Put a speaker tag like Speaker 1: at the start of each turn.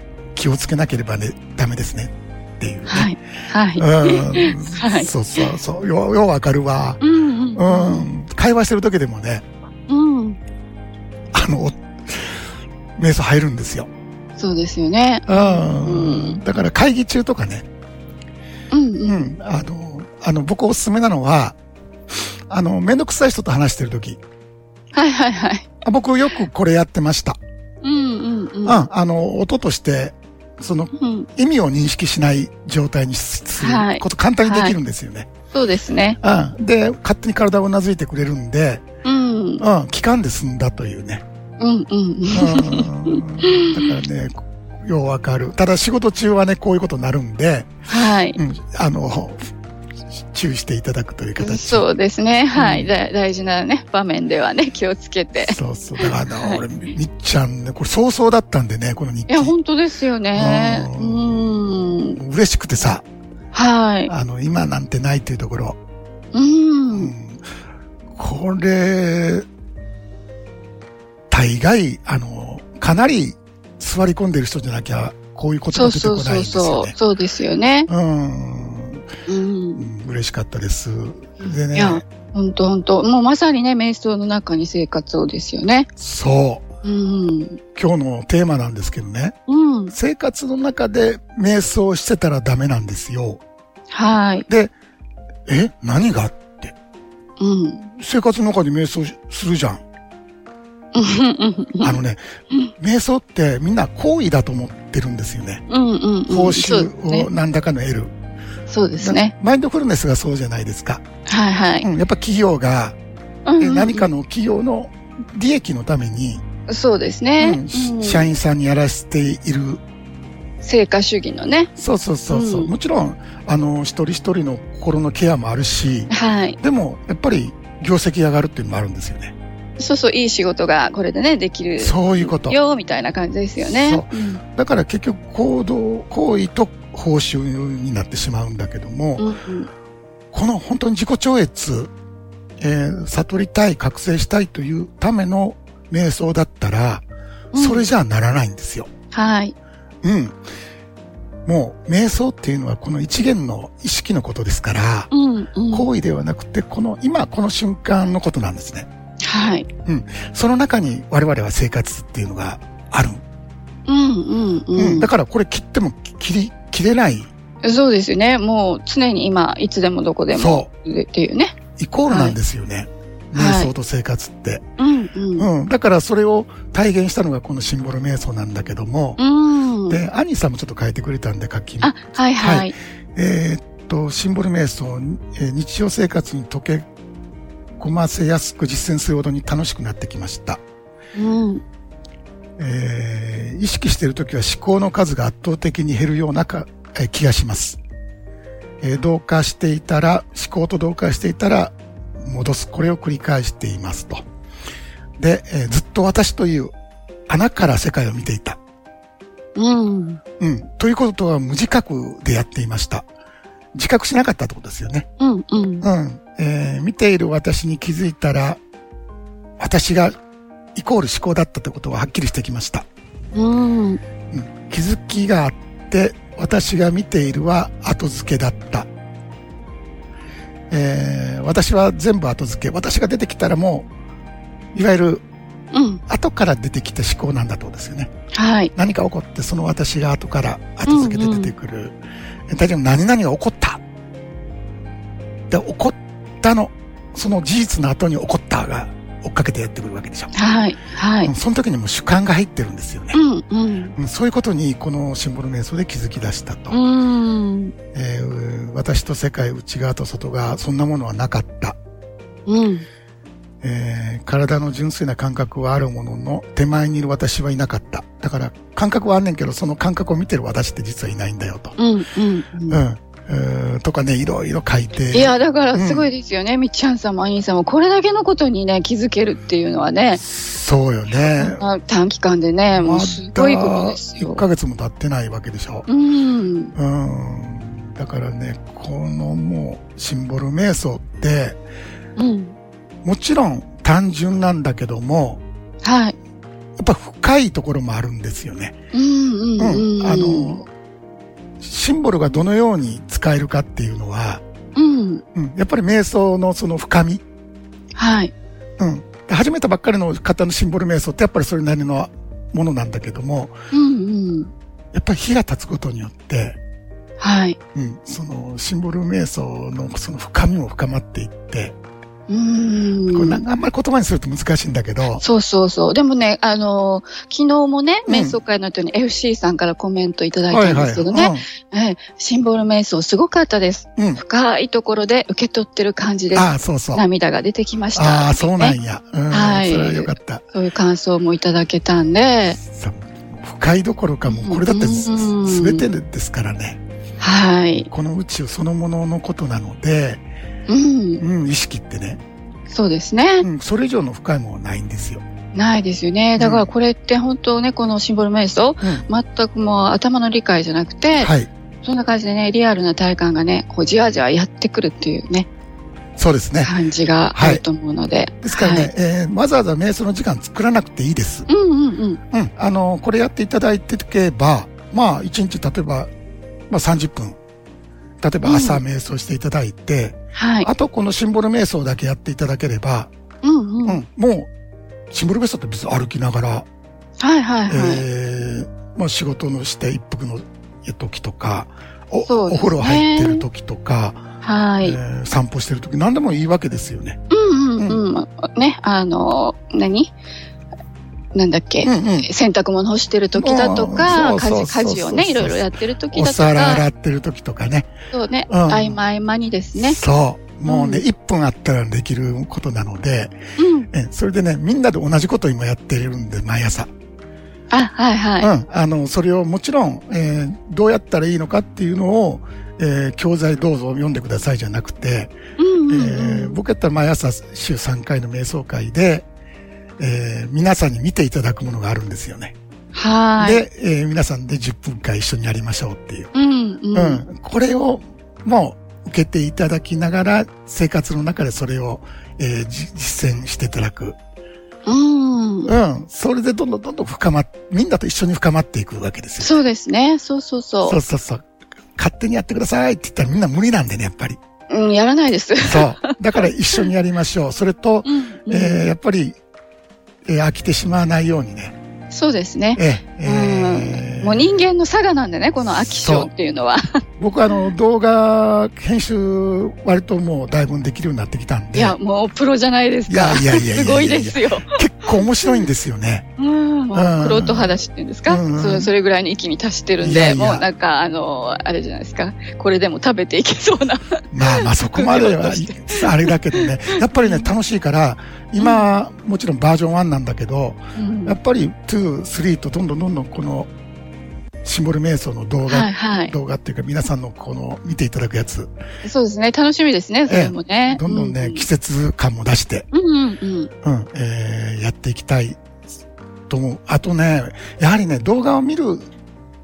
Speaker 1: 気をつけなければね、ダメですね。っていうね。
Speaker 2: はい、はい。
Speaker 1: うん。
Speaker 2: はい
Speaker 1: そうそうそう。よ、ようわかるわ。
Speaker 2: う
Speaker 1: う
Speaker 2: ん、う、
Speaker 1: んん。会話してるときでもね、
Speaker 2: うん。うん。
Speaker 1: あの、瞑想入るんですよ。
Speaker 2: そうですよね。
Speaker 1: うん。
Speaker 2: うん
Speaker 1: だから会議中とかね、
Speaker 2: うん、うん。
Speaker 1: うん。あの、あの、僕おすすめなのは、あの、めんどくさい人と話してるとき、
Speaker 2: はい、はい、はい。
Speaker 1: あ僕よくこれやってました。
Speaker 2: うん、うん、う。
Speaker 1: うんん。あの、音として、その、
Speaker 2: うん、
Speaker 1: 意味を認識しない状態にすする
Speaker 2: はい
Speaker 1: こと簡単にできるんですよね。
Speaker 2: そうですね。
Speaker 1: うん。で、勝手に体をうなずいてくれるんで、
Speaker 2: うん、うん、
Speaker 1: うん、期間で済んだというね。
Speaker 2: うん、うん。
Speaker 1: うん。だからね、ようわかる。ただ仕事中はね、こういうことになるんで、
Speaker 2: はい。
Speaker 1: うん、あの、注意していただくという形。
Speaker 2: そうですね。はい、
Speaker 1: うん
Speaker 2: だ大事なね、場面ではね、気をつけて。
Speaker 1: そうそう。だから、あの
Speaker 2: はい
Speaker 1: 俺、みっちゃんね、これ早々だったんでね、この日
Speaker 2: い
Speaker 1: 記
Speaker 2: や、。本当ですよね。
Speaker 1: う
Speaker 2: うんん。
Speaker 1: 嬉しくてさ、
Speaker 2: はい。
Speaker 1: あの、今なんてないっていうところ。
Speaker 2: う。
Speaker 1: うんん。これ、大概、あの、かなり座り込んでる人じゃなきゃ、こういうこと
Speaker 2: そ
Speaker 1: が
Speaker 2: う
Speaker 1: 出てこ
Speaker 2: そう
Speaker 1: ない
Speaker 2: そ
Speaker 1: ん
Speaker 2: う
Speaker 1: ですよ
Speaker 2: そう。
Speaker 1: ね。
Speaker 2: そうですよね。
Speaker 1: うん。
Speaker 2: う。
Speaker 1: うんん嬉しかったです。で
Speaker 2: い
Speaker 1: ね、
Speaker 2: や、ほんとほんと。もうまさにね、瞑想の中に生活をですよね。
Speaker 1: そう。
Speaker 2: うん。
Speaker 1: 今日のテーマなんですけどね、
Speaker 2: うん。
Speaker 1: 生活の中で瞑想してたらダメなんですよ。
Speaker 2: はい。
Speaker 1: え何がって。
Speaker 2: うん。
Speaker 1: 生活の中で瞑想しするじゃん。あのね、瞑想ってみんな行為だと思ってるんですよね。
Speaker 2: うんうんうん。
Speaker 1: 報
Speaker 2: そうです
Speaker 1: 酬を
Speaker 2: ね。
Speaker 1: 何らかの得る。
Speaker 2: そうですね。
Speaker 1: マインドフルネスがそうじゃないですか。
Speaker 2: はいはい。
Speaker 1: うん、やっぱ企業が、
Speaker 2: うん
Speaker 1: え
Speaker 2: うん
Speaker 1: 何かの企業の利益のために、
Speaker 2: そうです
Speaker 1: う
Speaker 2: ね
Speaker 1: ん。し
Speaker 2: うん
Speaker 1: 社員さんにやらせている。
Speaker 2: 成果主義のね。
Speaker 1: そうそうそうそう。
Speaker 2: うん
Speaker 1: もちろん、あの、一人一人の心のケアもあるし、
Speaker 2: はい。
Speaker 1: でも、やっぱり、業績上がるっていうのもあるんですよね。
Speaker 2: そうそう、いい仕事がこれでね、できる
Speaker 1: そういうこと。
Speaker 2: よ、みたいな感じですよね。
Speaker 1: だから結局、行動、行為と報酬になってしまうんだけども、
Speaker 2: うんうん
Speaker 1: この本当に自己超越、えー悟りたい、覚醒したいというための瞑想だったら、
Speaker 2: うん
Speaker 1: それじゃならないんですよ。
Speaker 2: はい。
Speaker 1: うん。もう、瞑想っていうのはこの一元の意識のことですから、
Speaker 2: うんうん。
Speaker 1: 行為ではなくて、この、今この瞬間のことなんですね。
Speaker 2: はい。
Speaker 1: その中に我々は生活っていうのがある。
Speaker 2: うんうん
Speaker 1: う
Speaker 2: うん
Speaker 1: だからこれ切っても切り、切れない。
Speaker 2: ん。そうですよね。もう常に今、いつでもどこでも
Speaker 1: そ
Speaker 2: っていうね。
Speaker 1: イコールなんですよね。
Speaker 2: はい
Speaker 1: 瞑想と生活って。
Speaker 2: うんうん。
Speaker 1: うん。だからそれを体現したのがこのシンボル瞑想なんだけども、
Speaker 2: うん。
Speaker 1: で、アニさんもちょっと書いてくれたんで書き、
Speaker 2: あ、はいはい。
Speaker 1: えーっと、シンボル瞑想、えー日常生活に溶け込ませやすく実践するほどに楽しくなってきました。
Speaker 2: うん。
Speaker 1: えー意識しているときは思考の数が圧倒的に減るようなか、えー気がします。えー同化していたら、思考と同化していたら、戻す。これを繰り返していますと。で、えーずっと私という穴から世界を見ていた。
Speaker 2: うん。
Speaker 1: うん。ということは無自覚でやっていました。自覚しなかったってことですよね。
Speaker 2: うんうん。
Speaker 1: うん。えー見ている私に気づいたら、私がイコール思考だったってことははっきりしてきました。
Speaker 2: うん。
Speaker 1: うん気づきがあって、私が見ているは後付けだった。えー私は全部後付け。私が出てきたらもう、いわゆる
Speaker 2: うん。
Speaker 1: 後から出てきた思考なんだとですよね。
Speaker 2: はい。
Speaker 1: 何か起こって、その私が後から後付けで出てくる。え大丈夫、何々が起こった。で、起こったの、その事実の後に起こったが追っかけてやってくるわけでしょ。
Speaker 2: はい。は
Speaker 1: う
Speaker 2: い
Speaker 1: ん。その時にもう主観が入ってるんですよね
Speaker 2: う。んうん。
Speaker 1: うんそういうことに、このシンボル瞑想で気づき出したと。
Speaker 2: うん。
Speaker 1: えー私と世界、内側と外側、そんなものはなかった。
Speaker 2: うん。
Speaker 1: えー体の純粋な感覚はあるものの、手前にいる私はいなかった。だから、感覚はあんねんけど、その感覚を見てる私って実はいないんだよと。
Speaker 2: うんうんう
Speaker 1: うんん。。えーとかね、いろいろ書いて。
Speaker 2: いや、だからすごいですよね。みっちゃんさんもアニーさんも、これだけのことにね、気づけるっていうのはね、
Speaker 1: そうよね。
Speaker 2: あ短期間でね、もうすごいことです
Speaker 1: 1
Speaker 2: よ。
Speaker 1: ヶ月も経ってないわけでしょ。
Speaker 2: う
Speaker 1: う
Speaker 2: ん。
Speaker 1: ん。だからね、このもう、シンボル瞑想って、
Speaker 2: うん。
Speaker 1: もちろん単純なんだけども、
Speaker 2: は
Speaker 1: や
Speaker 2: い。
Speaker 1: っぱ深いところもあるんですよね。
Speaker 2: うんうんうん。
Speaker 1: あの、シンボルがどのように使えるかっていうのは、
Speaker 2: うん。
Speaker 1: うん、やっぱり瞑想のその深み、
Speaker 2: はい。
Speaker 1: うん。で始めたばっかりの方のシンボル瞑想ってやっぱりそれなりのものなんだけども、
Speaker 2: うんうん。
Speaker 1: やっぱり火が立つことによって、
Speaker 2: はい。
Speaker 1: うん、そのシンボル瞑想のその深みも深まっていって、
Speaker 2: う
Speaker 1: これな
Speaker 2: ー
Speaker 1: ん
Speaker 2: ん。
Speaker 1: かあんまり言葉にすると難しいんだけど、
Speaker 2: そうそうそう。でもね、あの、昨日もね、
Speaker 1: うん
Speaker 2: 瞑想会の後に FC さんからコメントいただいたんですけどね、はいシンボル瞑想すごかったです。
Speaker 1: うん、うん。
Speaker 2: 深いところで受け取ってる感じです。
Speaker 1: ああ、そうそう。
Speaker 2: 涙が出てきました。
Speaker 1: ああ、そうな
Speaker 2: ね
Speaker 1: んや。うん、
Speaker 2: はい
Speaker 1: それはよかった。
Speaker 2: そういう感想もいただけたんで、
Speaker 1: さ深いどころかもうこれだってす
Speaker 2: うん
Speaker 1: すべてですからね。
Speaker 2: はい。
Speaker 1: この宇宙そのもののことなので、
Speaker 2: うん。
Speaker 1: うん、意識ってね、
Speaker 2: そうですね
Speaker 1: う。ん、それ以上の深いものはないんですよ。
Speaker 2: ないですよね。だからこれって本当ね、このシンボル瞑
Speaker 1: う
Speaker 2: 想、
Speaker 1: ん
Speaker 2: 全くもう頭の理解じゃなくて、
Speaker 1: はい。
Speaker 2: そんな感じでね、リアルな体感がね、こうじわじわやってくるっていうね。
Speaker 1: そうですね。
Speaker 2: 感じがあると思うので。
Speaker 1: ですからね、
Speaker 2: はい
Speaker 1: えーわざわざ瞑想の時間作らなくていいです。
Speaker 2: うんうんうん。
Speaker 1: うん。あの、これやっていただいていけば、まあ、1日例えば、まあ30分。例えば朝
Speaker 2: う
Speaker 1: 瞑想していただいて、
Speaker 2: はい。
Speaker 1: あとこのシンボル瞑想だけやっていただければ、
Speaker 2: うんうん。
Speaker 1: う
Speaker 2: はい
Speaker 1: ん、もう、シンボル瞑想って別に歩きながら、
Speaker 2: はいはい。
Speaker 1: えーまあ仕事のして一服の時とか、お、
Speaker 2: そう
Speaker 1: お
Speaker 2: ですね
Speaker 1: 風呂入ってる時とか、
Speaker 2: は
Speaker 1: え
Speaker 2: い。
Speaker 1: ー散歩してる時、何でもいいわけですよね。
Speaker 2: うんうんうん。ね、あの、何なんだっけ
Speaker 1: う。んうん。
Speaker 2: 洗濯物干してる時だとか、
Speaker 1: うん
Speaker 2: 家
Speaker 1: そうそうそう
Speaker 2: 事、
Speaker 1: そう
Speaker 2: 家事をね、いろいろやってる時
Speaker 1: お
Speaker 2: だと
Speaker 1: 皿洗
Speaker 2: か、
Speaker 1: ってる時とかね。
Speaker 2: そうね、
Speaker 1: うん
Speaker 2: 合間合間にですね。
Speaker 1: そう。もうね、
Speaker 2: うん
Speaker 1: 1分あったらできることなので、
Speaker 2: うん。
Speaker 1: ねそれでね、みんなで同じことを今やってるんで、毎朝。
Speaker 2: あ、はいはい。
Speaker 1: うん。あの、それをもちろん、えーどうやったらいいのかっていうのを、えー教材どうぞ読んでくださいじゃなくて、
Speaker 2: うんうん
Speaker 1: えー
Speaker 2: うん。
Speaker 1: 僕やったら毎朝週3回の瞑想会で、えー皆さんに見ていただくものがあるんですよね。
Speaker 2: はい。
Speaker 1: で、えー皆さんで10分間一緒にやりましょうっていう。
Speaker 2: うんうん。
Speaker 1: う
Speaker 2: は
Speaker 1: ん。これをもう受けていただきながら、生活の中でそれを、えーじ実践していただく。
Speaker 2: うん。
Speaker 1: うん。それでどんどんどんどん深まっ、みんなと一緒に深まっていくわけですよ。
Speaker 2: そうですね。そうそうそ
Speaker 1: そうそうそう。勝手にやってくださいって言ったらみんな無理なんでね、やっぱり。
Speaker 2: う。うん、やらないです。
Speaker 1: そう。だから一緒にやりましょう。それと、
Speaker 2: うんうん
Speaker 1: えーやっぱり、えー飽きてしまわないようにね。
Speaker 2: そうですね。
Speaker 1: えーえー
Speaker 2: うんもう人間の差がなんでね、この飽き性っていうのは。
Speaker 1: 僕はあの、動画編集、割ともうだいぶできるようになってきたんで。
Speaker 2: いや、もうプロじゃないです
Speaker 1: いや
Speaker 2: か。
Speaker 1: いやいやいや
Speaker 2: すごいですよ。
Speaker 1: 結構面白いんですよね。
Speaker 2: うん。もう黒と肌してるんですか
Speaker 1: うん
Speaker 2: そそれぐらいに域に達してるん
Speaker 1: いやい
Speaker 2: で、
Speaker 1: や
Speaker 2: もうなんか、あの、あれじゃないですか。これでも食べていけそうな。
Speaker 1: まあまあそこまでは
Speaker 2: 副業、
Speaker 1: あれだけどね。やっぱりね、楽しいから、今、もちろんバージョン1なんだけど、
Speaker 2: うん
Speaker 1: やっぱり2、3とどんどんどんどんこの、シンボル瞑想の動画、
Speaker 2: はいはい。
Speaker 1: 動画っていうか皆さんのこの見ていただくやつ、
Speaker 2: そうですね。楽しみですね、それもね。
Speaker 1: どんどんね、季節感も出して、
Speaker 2: うんうんうん。
Speaker 1: うん、えーやっていきたいと思う。あとね、やはりね、動画を見る、